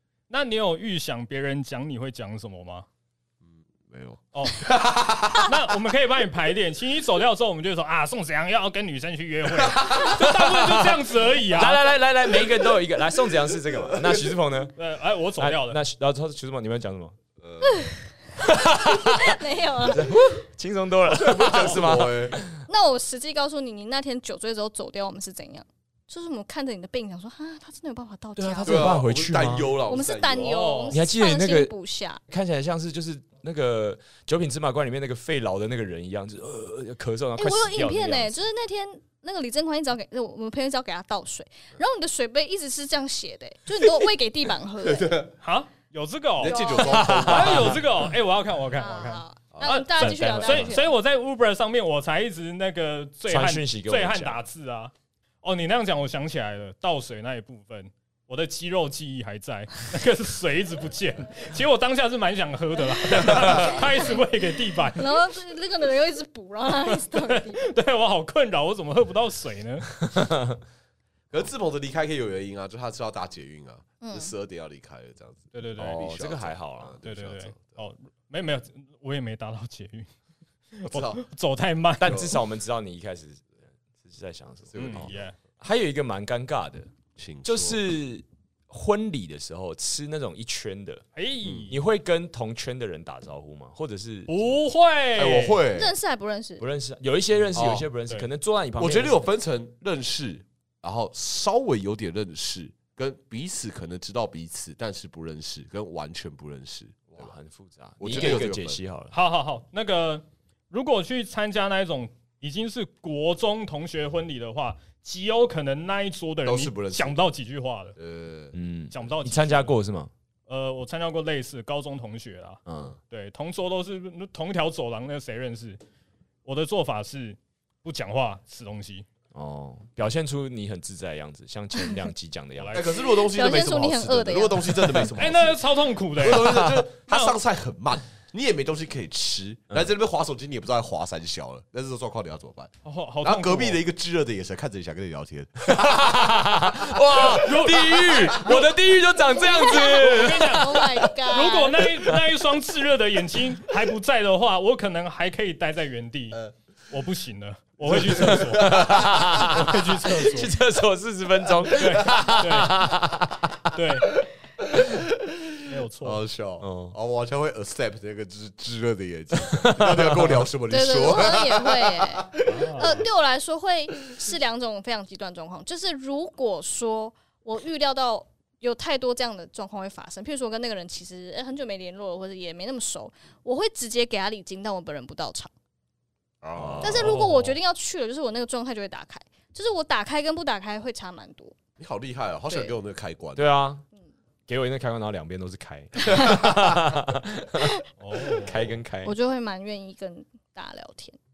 那你有预想别人讲你会讲什么 吗？哎没有，那我们可以帮你排练，请你走掉之后，我们就说啊，宋子阳要跟女生去约会，就大部分就这样子而 已来啊。来来来来，每一个人都有一个。来，宋子阳是这个嘛？那徐志鹏呢？呃，哎，我走来掉了。那徐然后他说徐志鹏，你们要讲什么？ 没有了。轻松 多了，是吗？ 对那我实际告诉你，你那天酒醉之后走掉，我们是怎样？就是我们看着你的背影，想说啊，他真的有办法到家对啊吗？他真的有办法回去吗担忧了，我们是担忧，哦我们是你还记得你那个放心不下，看起来像是就是那个《九品芝麻官》里面那个肺痨的那个人一样，就是呃呃咳嗽，然哎、后快我有死影掉的片呢、样子。就是那天那个李正宽一直要给我们朋友一直要给他倒水，然后你的水杯一直是这样写的、欸就是你都喂给地板喝、欸。好，有这个 哦你，在借酒装疯 吧。啊，有这个哦。哎，我要看，我要看，我要看。好，啊那我们大家继续聊，啊所大家以，继续所聊以我在 Uber 上面，我才一直那个醉汉传讯息给我醉汉讲打字啊。哦，你那样讲，我想起来了，倒水那一部分，我的肌肉记忆还在，那个水一直不 见。其实我当下是蛮想喝的啦，他一直喂给地 板，然后这那个人又一直补，然后他一直到底对我好困扰，我怎么喝不到水呢？可是志鹏的离开可以有原因啊，就他是要搭捷运啊，嗯十二点要离开了这样子。对对对，哦必须要这个走还好啊嗯对对必须要对走，哦，没有没有，我也没搭到捷运，我知道，走太慢。但至少我们知道你一开始是在想什么。嗯哦，yeah，还有一个蛮尴尬的，请说就是婚礼的时候吃那种一圈的，哎，你会跟同圈的人打招呼吗？或者是不会，哎，我会，认识还不认识不？认识？有一些认识，哦有一些不认识，对可能坐在你旁边。我觉得有分成认识，然后稍微有点认识，跟彼此可能知道彼此，但是不认识，跟完全不认识。哇，很复杂。我你一觉个得有一个这个解析好了。好好好，那个如果去参加那一种已经是国中同学婚礼的话，极有可能那一桌的人都是不认识你讲不到几句话的，呃，嗯，讲不到你几。参加过是吗？呃，我参加过类似高中同学啦，嗯，对，同桌都是同一条走廊，那个谁认识？我的做法是不讲话，吃东西。哦，表现出你很自在的样子，像前两集讲的样我子。来哎，可是如果东西真的没什么好表现吃出你很饿的，的样如子果东西真的没什么哎、好吃 那的，个超痛苦的、欸如果东西真的就是他上菜很慢，你也没东西可以吃，来这边划手机，你也不知道在划三小了，那这种状况你要怎么办？好好痛苦、哦然后隔壁的，一个炙热的眼神看着你，想跟你聊天。哇，地狱！我的地狱就长这样子。 ，Oh my god！如果那一那一双炙热的眼睛还不在的话，我可能还可以待在原地。 呃我不行了，我会去厕所，我会去厕所去。厕所四十分钟。 对， 没有好错。好笑哦嗯！哦，我好像会 accept 那个炙炙热的眼睛，你到底要跟我聊什么？你对对对，我说好像也会、欸。呃，对我来说会是两种非常极端状况，就是如果说我预料到有太多这样的状况会发生，譬如说我跟那个人其实、呃很久没联络了，或者也没那么熟，我会直接给他礼金，但我本人不到场。啊但是如果我决定要去了，就是我那个状态就会打开，就是我打开跟不打开会差蛮多。你好厉害啊！好想给我那个开关。对啊嗯，给我一个开关，然后两边都是开，哦，开跟开我。就会蛮愿意跟大家聊天。